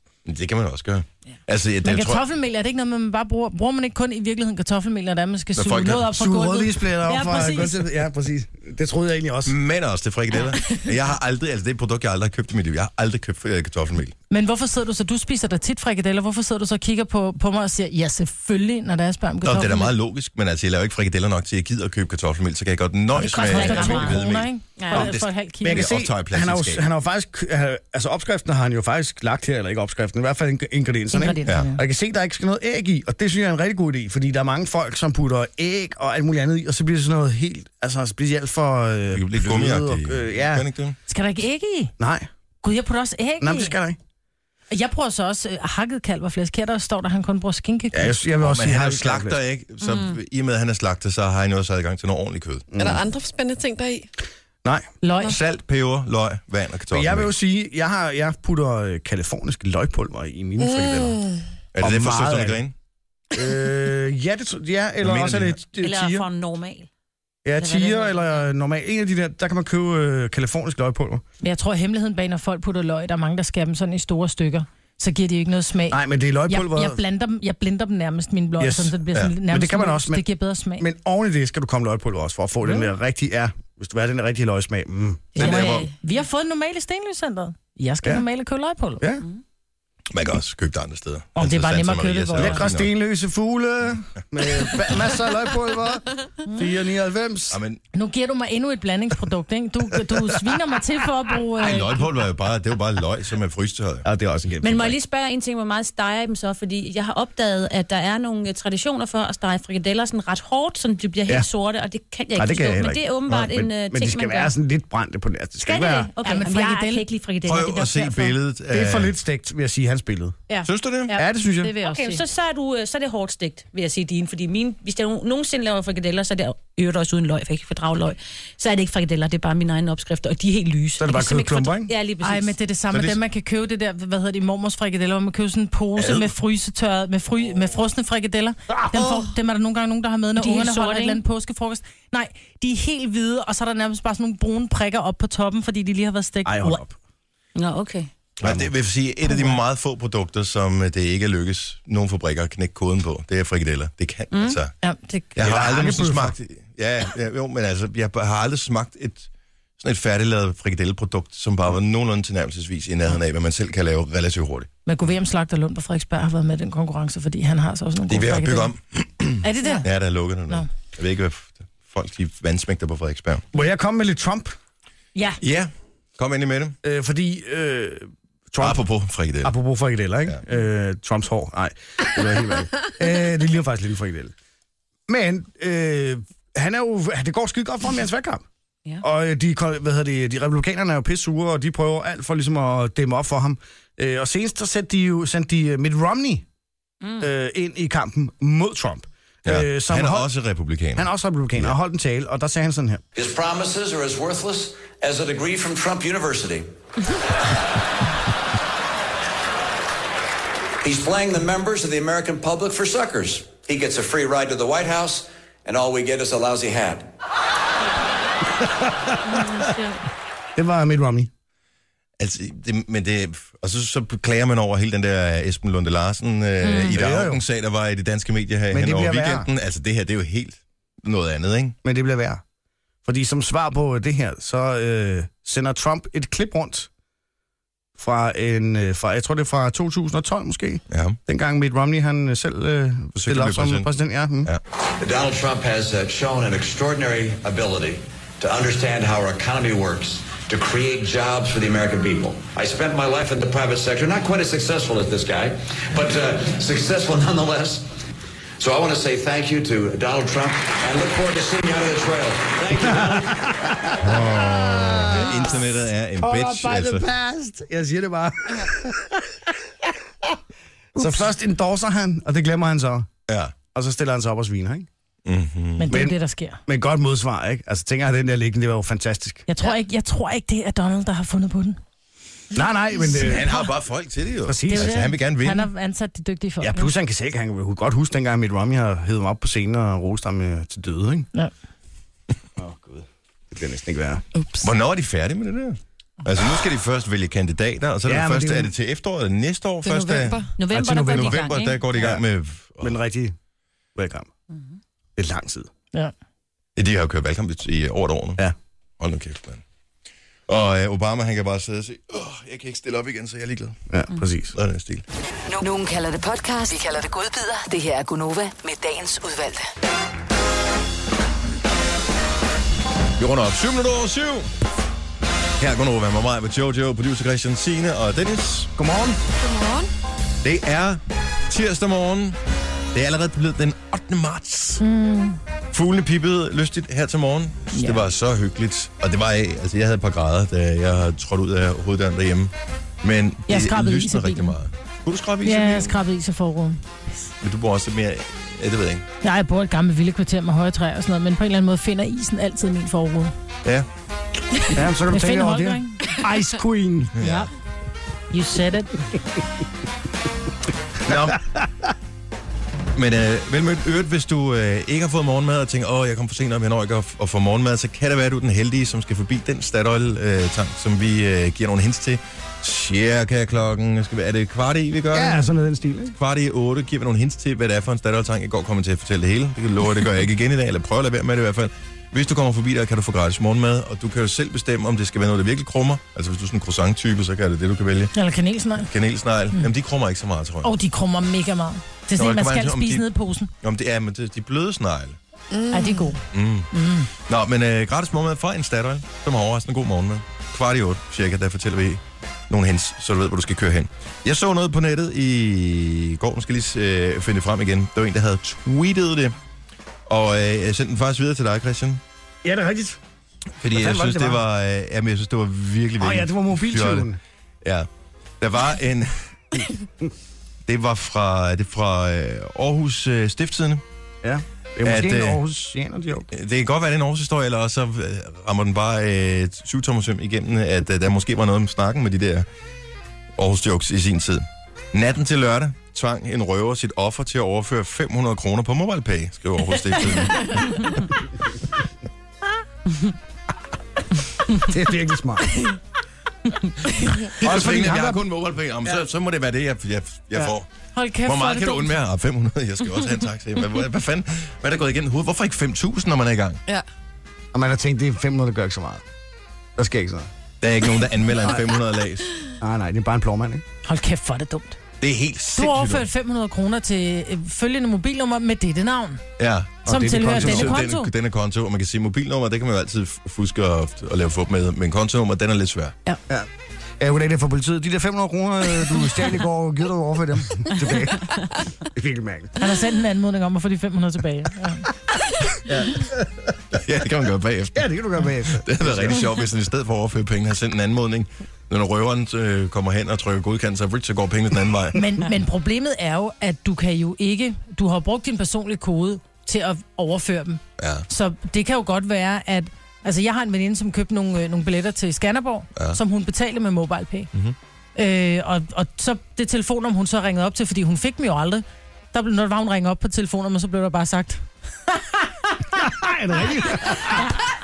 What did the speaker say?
Det kan man også gøre. Ja. Altså, det, Men jeg tror, kartoffelmel, er det ikke noget, man bare bruger? Bruger man ikke kun i virkeligheden kartoffelmel, når det er, man skal Når suge folk noget kan op fra Suge gulvet? rødvinsblæder op Ja, fra præcis. gulvet. Ja, præcis. Det troede jeg egentlig også. mænd er også til frikadeller. jeg har aldrig, altså det er et produkt, jeg aldrig har købt i mit liv. Jeg har aldrig købt øh, kartoffelmel. Men hvorfor sidder du så? Du spiser da tit frikadeller. Hvorfor sidder du så og kigger på, på mig og siger, ja, selvfølgelig, når der er spørg om Nå, det er kartoffelmel? da meget logisk, men altså, jeg laver ikke frikadeller nok til, at jeg gider at købe kartoffelmel, så kan jeg godt Det nøjes med koster smager da af to almindelig kroner, ikke? Ja. For, Nå, det- for halv Men kilo. jeg Det kan optager i se, han har, jo, plastikskab. han har jo faktisk, øh, altså opskriften har han jo faktisk lagt her, eller ikke opskriften, i hvert fald ing- ingredienserne. Ikke? Ingredienserne, Ja. ja. Og jeg kan se, der ikke skal noget æg i, og det synes jeg er en rigtig god idé, fordi der er mange folk, som putter æg og alt muligt andet i, og så bliver det sådan noget helt, altså så bliver det alt for... Øh, Det er jo lidt bløde gummiagtigt. og, øh, Kan ja. det ikke det? Skal der ikke æg i? Nej, Gud, jeg putter også æg nej, i. men det skal der ikke. Jeg bruger så også øh, hakket kalv og flæsk. Her der står der, at han kun bruger skinke. Ja, jeg, jeg vil også Men han sige, er jo har vi slagter, kalvet. ikke? Så mm. i og med, at han er slagter, så har han jo også adgang til noget ordentligt kød. Er der andre spændende ting der i? Mm. Nej, Løg. Salt, peber, løg, vand og men kartoffelmel. jeg vil jo sige, jeg, har, jeg putter øh, kalifornisk løgpulver i mine Mm. Mm. frikadeller. er det og det for meget søsterne af det. Grene? Øh, ja, det, tror- ja, eller mener også er de det et- et Eller for tiger. en normal. Ja, hvad det tiger hedder. eller normalt. En af de der, der kan man købe øh, kalifornisk løgpulver. Men jeg tror, at hemmeligheden bag, når folk putter løg, der er mange, der skærer dem sådan i store stykker, så giver de jo ikke noget smag. Nej, men det er jeg, løgpulveret. jeg, blander dem, jeg blinder dem nærmest, mine løg, Yes, yes. sådan, så det bliver sådan ja. lidt- nærmest... Men det kan man sådan- også, men- Det giver bedre smag. Men oven i det skal du komme løgpulver også, for at få den der rigtige, ja, hvis du vil have den rigtige løgsmag. Mm. Den Ja, der, ja. hvor- Vi har fået normale stenløscentret. Jeg skal Ja. ja. normale købe løgpulver. Ja. Man kan også købe det andre steder. Altså, Om det er bare nemmere at købe det, hvor- Lækre det stenløse fugle med ba- masser af løgpulver. 499. men, Nu giver du mig endnu et blandingsprodukt, ikke? Du, du sviner mig til for at bruge... ej, Øh, løgpulver var jo bare, det var bare løg, som er frystøjet. Ja, det er også en Men må jeg lige spørge en ting, hvor meget steger I dem så? Fordi jeg har opdaget, at der er nogle øh, traditioner for at stege frikadeller sådan ret hårdt, så de bliver helt Ja. ja. sorte, og det kan jeg ikke Nej, det kan jeg forstå. heller Men det er ikke. åbenbart Nå, en men, øh, ting, Men det skal man gør. være sådan lidt brændte på det. Altså, det Skal skal ikke det være... det? Okay, Ja, ja, men men jeg frikadelle- kan ikke lide frikadeller. det er Prøv at derfor. se billedet af... Det er for lidt stegt, vil jeg sige, hans billede. Ja. Synes du det? Ja, det synes jeg. Det vil jeg også Okay, sige. så, så, er du, øh, så er det hårdt stegt, vil jeg sige din. Fordi mine, hvis jeg no- nogensinde laver frikadeller, så er det i øvrigt også uden løg, for jeg kan ikke fordrage løg. Så er det ikke frikadeller, det er bare mine egne opskrifter, og de er helt lyse. er det Jeg bare kan simpelthen kødklumper, fordrage- ikke? Ligesom Ja, lige præcis. Ej, men det er det samme. Så det- Det... Dem, man kan købe det der, hvad hedder det, mormors frikadeller, hvor man køber sådan en pose med frysetørret, med, fry, med frosne frikadeller. Dem, Ah! får, dem er der nogle gange nogen, der har med, når De er helt ungerne sorte, holder et ikke? eller andet påskefrokost. Nej, de er helt hvide, og så er der nærmest bare sådan nogle brune prikker op på toppen, fordi de lige har været stegt. Ej, hold op. Nå, okay. Mm. Nej, det vil sige, et af de meget få produkter, som øh, det ikke er lykkes nogen fabrikker at knække koden på, det er frikadeller. Det kan mm. altså. Ja, det... Jeg har aldrig nogensinde hakkebøffer. smagt... Ja, ja, jo, men altså, jeg har aldrig smagt et sådan et færdiglavet frikadelleprodukt, som bare var nogenlunde tilnærmelsesvis i nærheden af, hvad man selv kan lave relativt hurtigt. Men kunne VM Slagter Lund på Frederiksberg har været med i den konkurrence, fordi han har så også nogle Det er gode ved at bygge om. Er det det? Ja, der er lukket nu. Nå. Jeg ved ikke, hvad f- folk de vandsmægter på Frederiksberg. Må jeg komme med lidt Trump? Ja. Ja, kom ind i med dem. Øh, fordi øh, Trump... Apropos frikadeller. Apropos frikadeller, ikke? Ja. Øh, Trumps hår. Nej, det var helt værdigt. øh, det ligner faktisk lidt en frikadelle. Men øh, han er jo, han- det går skide godt for ham i hans valgkamp. Ja. Og øh, de, kol- hvad hedder det, de republikanerne er jo pisse sure, og de prøver alt for ligesom at dæmme op for ham. Øh, og senest så sendte de jo sendte de øh, Mitt Romney mm. øh, ind i kampen mod Trump. Øh, Ja. som Han er hold- også republikaner. han er også republikaner, og holdt en tale, og der sagde han sådan her. His promises are as worthless as a degree from Trump University. He's playing the members of the American public for suckers. He gets a free ride to the White House, and all we get is a lousy hat. Det var Mitt Romney. Altså, det, men det, og så, så klager man over hele den der Esben Lunde Larsen, øh, mm. Ida jo. Auken sag, der var i de danske medier her Men hen det over bliver værre. weekenden. Værre. Altså, det her, det er jo helt noget andet, ikke? men det bliver værre. Fordi som svar på øh, det her, så øh, sender Trump et klip rundt fra en, øh, fra, jeg tror det er fra 2012 måske, Ja. dengang Mitt Romney han øh, selv øh, stillede op blive som præsident. præsident. præsident ja, mm. Ja. ja. Donald Trump has uh, shown an extraordinary ability to understand how our economy works, to create jobs for the American people. I spent my life in the private sector, not quite as successful as this guy, but uh, successful nonetheless. So I want to say thank you to Donald Trump and look forward to seeing you out of the trail. Thank you. Ja, Internettet er en bitch, altså. past. Jeg siger det bare. så først endorser han, og det glemmer han så. Ja. Mhm. Og så stiller han sig op og sviner, ikke? Men det er jo Men- det, der sker. Men godt modsvar, ikke? Altså tænker jeg, den der liggende, det var jo fantastisk. Jeg tror, ikke, jeg tror ikke, det er Donald, der har fundet på den. Nej, nej, men... Øh, Han har bare folk til det, jo. Præcis. Det er Altså, han vil gerne vinde. Han har ansat de dygtige folk. ja, plus han kan selv, han kunne godt huske dengang Mitt Romney har hævet ham op på scenen og rost ham øh, til døde, ikke? Ja. Det bliver næsten ikke værre. Ups. Hvornår er de færdige med det der? Altså, nu skal de først vælge kandidater, og så er det, Ja, ja, men først, det er er jo- det til efteråret, eller næste år? Det er først er- november. November, til der går de i gang, ikke? november, Mhm. der går de i gang med... Åh, Men rigtig velkommen. Mm-hmm. Det er lang tid. ja. Ja, de har jo kørt valgkamp i- i over et år nu. Ja. Hold nu kæft, mand. Og øh, Obama, han kan bare sidde og sige, Åh, jeg kan ikke stille op igen, så jeg er ligeglad. Ja, mm. præcis. Sådan er det stil. Nu- Nogen kalder det podcast, vi kalder det godbider. Det her er Gunova med dagens udvalgte. Vi runder op 7 minutter over 7. Her går over med mig med Jojo, producer Christian Sine og Dennis. Godmorgen. Godmorgen. Det er tirsdag morgen. Det er allerede blevet den 8. marts. Mm. Fuglene pippede lystigt her til morgen. Ja. Det var så hyggeligt. Og det var, altså jeg havde et par grader, da jeg trådte ud af hoveddøren derhjemme. Men Jeg skrabede is i lysnede rigtig bilen. meget. Kunne du skrabe is i Ja, bilen? jeg skrabede is i forruden. Men du bor også mere... Ja, det ved jeg ikke. Nej, jeg bor i et gammelt villekvarter med høje træer og sådan noget, men på en eller anden måde finder isen altid min forrude. Ja. Ja, så kan Jeg du tænke finder over Holger, det. ikke? Ice Queen. Ja. You said it. Nå. Men øh, velmødt øret, hvis du øh, ikke har fået morgenmad og tænker, åh, jeg kom for sent op, jeg når ikke at, f- at få morgenmad, så kan det være, at du er den heldige, som skal forbi den Statoil-tank, som vi øh, giver nogle hints til. Cirka klokken, skal vi, er det kvart i, vi gør det? Ja, sådan noget i den stil, ikke? kvart i 8 giver vi nogle hints til, hvad det er for en standardtang. I går kommer jeg til at fortælle det hele. Det kan jeg love, at det gør jeg ikke igen i dag, eller prøv at lade være med det i hvert fald. Hvis du kommer forbi der, kan du få gratis morgenmad, og du kan jo selv bestemme, om det skal være noget, der virkelig krummer. Altså hvis du er sådan en croissant-type, så kan det det, du kan vælge. Eller kanelsnegl. Kanelsnegl, mm. jamen de krummer ikke så meget, tror jeg. Åh, oh, de krummer mega meget. Det er Nå, sådan, det en, man kommer skal an til, om spise de- ned i posen. Oh. Jamen det er med det, de bløde snegle. Mm. Ej, det er Mm. godt. Nå, men øh, gratis morgenmad fra en Statoil, som har overraskende god morgenmad. Kvart i 8, cirka, der fortæller vi nogle hints, så du ved, hvor du skal køre hen. Jeg så noget på nettet i går, nu skal jeg lige øh, finde det frem igen. Der var en, der havde tweetet det, og øh, jeg sendte den faktisk videre til dig, Christian. Ja, det er rigtigt. Fordi Hvad jeg fanden var synes, det, det, det var, øh, jamen, jeg synes, det var virkelig, virkelig Åh oh, ja, det var mobiltyven. fjollet. Ja. Der var en... det var fra, det er fra øh, Aarhus øh, Stiftstidende. Ja. Det er måske At, at, en øh, Aarhusianer, de har. Det kan godt være, det er en Aarhus-historie, eller også så øh, rammer den bare øh, syvtommersøm igennem, at øh, der måske var noget om snakken med de der Aarhus-jokes i sin tid. Natten til lørdag tvang en røver sit offer til at overføre 500 kroner på MobilePay, skriver Aarhus Stiftstidende. Det er virkelig smart. Også fordi, fordi jeg ham, har der- kun MobilePay, Jamen, så, så må det være det, jeg, jeg, jeg Ja. får. Hold kæft, Hvor hvor er meget det kan du dumt. undvære? Ah, 500, jeg skal også have en taxa. Hvad, hvad, hvad fanden? Hvad er der gået igennem hovedet? Hvorfor ikke 5.000, når man er i gang? Ja. Og man har tænkt, det er 500, der gør ikke så meget. Der sker ikke så meget. Der er ikke nogen, der anmelder en 500 lags. Nej, nej, det er bare en plovmand, ikke? Hold kæft, hvor er det dumt. Det er helt sindssygt. Du har overført 500 kroner til øh, følgende mobilnummer med dette navn, Ja. som denne tilhører konto. denne Så konto. Denne, denne konto, og man kan sige, mobilnummer, det kan man jo altid f- fuske og, og lave fup med, men kontonummer, den er lidt svær. Ja. Ja, goddag, det er for politiet. De der 500 kroner, øh, du stjal i går, gider du overfor dem tilbage. Det er virkelig mærkeligt. Han har sendt en anmodning om at få de 500 tilbage. Ja. ja, det kan man gøre bagefter. Ja, det kan du gøre bagefter. Det havde været rigtig sjovt, hvis han i stedet for at overføre penge, har sendt en anmodning. Når røveren øh, kommer hen og trykker godkendelse, af, så går pengene den anden vej. Men, men problemet er jo, at du kan jo ikke... Du har brugt din personlige kode til at overføre dem. Ja. Så det kan jo godt være, at... Altså, jeg har en veninde, som købte nogle, øh, nogle billetter til Skanderborg, Ja. ja. som hun betalte med MobilePay. Mm-hmm. Øh, og, og så det telefonnummer, hun så ringede op til, fordi hun fik dem jo aldrig. Der blev, når det var, hun ringede op på telefonnummer, så blev der bare sagt, Nej, det er rigtigt.